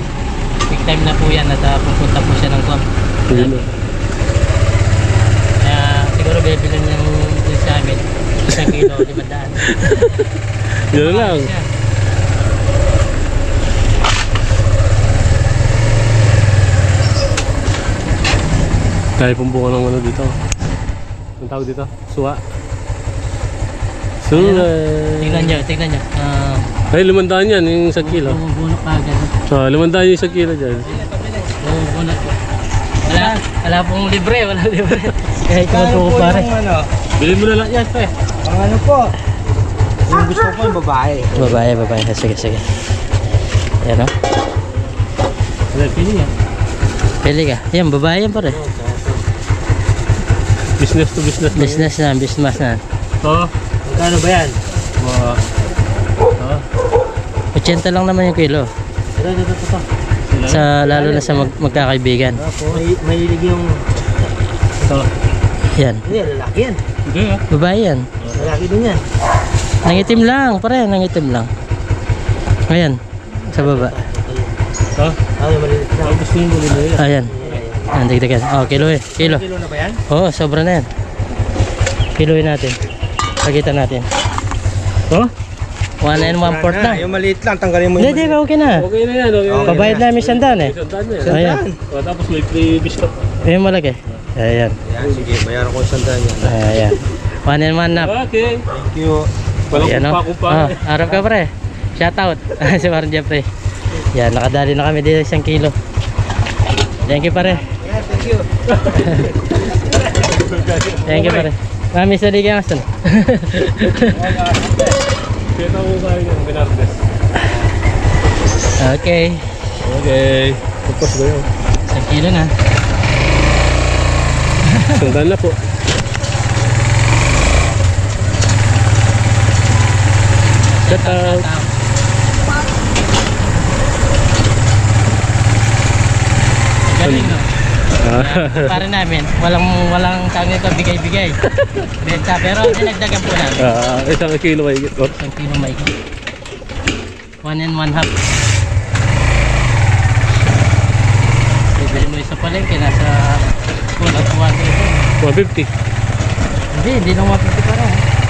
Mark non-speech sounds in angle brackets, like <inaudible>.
Big time na po yan at uh, pupunta po siya ng guam. Yun. Kaya siguro bibilin yung yung sa amin. Isang kilo, limandaan. <laughs> Yun lang. Siya. Dahil bunga ng ano dito. Ang tawag dito? Suwa. Suwa. Tingnan nyo, tingnan nyo. Ah, Ay, limandaan yan, yung isang kilo. bubunok pa agad. So, limandaan yung isang kilo dyan. Bubunok po. Wala, wala pong libre, wala libre. <laughs> Kahit Kano kung po pare. yung ano? Bilhin mo na lang yan, pe. Ang ano po? Yung gusto ko yung <laughs> babae. Babae, babae. Sige, sige. Yan o. Wala, pili yan. Pili ka. Yan, babae yan pare. Business to business. Business na, business na. yan. Magkano ba yan? Mga... 80 lang naman yung kilo. Ito, ito, ito, ito. Sa, lalo na sa mag, magkakaibigan. May, mahilig yung... Ito. Yan. Hindi, lalaki yan. Hindi ah. Babae yan. Lalaki din yan. Nangitim lang, pare. Nangitim lang. Ayan. Sa baba. Ha? Ano, malilit na. Ang gusto yung mo yan. Ayan. Ayan, dagdagan. Oh, kilo eh. Kilo. Kilo na ba yan? Oo, oh, sobra na yan. Kiloin natin. Pagitan natin. Ha? One and one fourth na. Yung maliit lang, tanggalin mo Hindi, yung di maliit. ba okay na. Okay na yan. Okay na. Pabayad namin sandaan eh. Isang daan yan. Ayan. Oh, tapos may free biscuit. Ayan malaki. Ayan. Yan, sige, bayaran ko isang daan yan. Ayan. One and one nap. Okay. Thank you. Walang Ayan, no? kumpa-kumpa. Ah, harap ka pre. Shout out. <laughs> si Warren Jeffrey. Yan, nakadali na kami dito isang kilo. Thank you pare. Yeah, thank you. <laughs> Thank you pare. Mami sa liga ngason. Kita mo tayo ng Bernardes. okay. Okay. Tapos ba yun? Isang kilo na. Sandal na po. Shout out. Galing. Para namin, walang walang tawag nito bigay-bigay. <laughs> Benta, pero dinagdagan po namin. Ah, isang kilo kayo. Oh. Isang kilo may One and one half. Bibili mo isa palengke, nasa school at 100. 150. Hindi, hindi lang 150 para.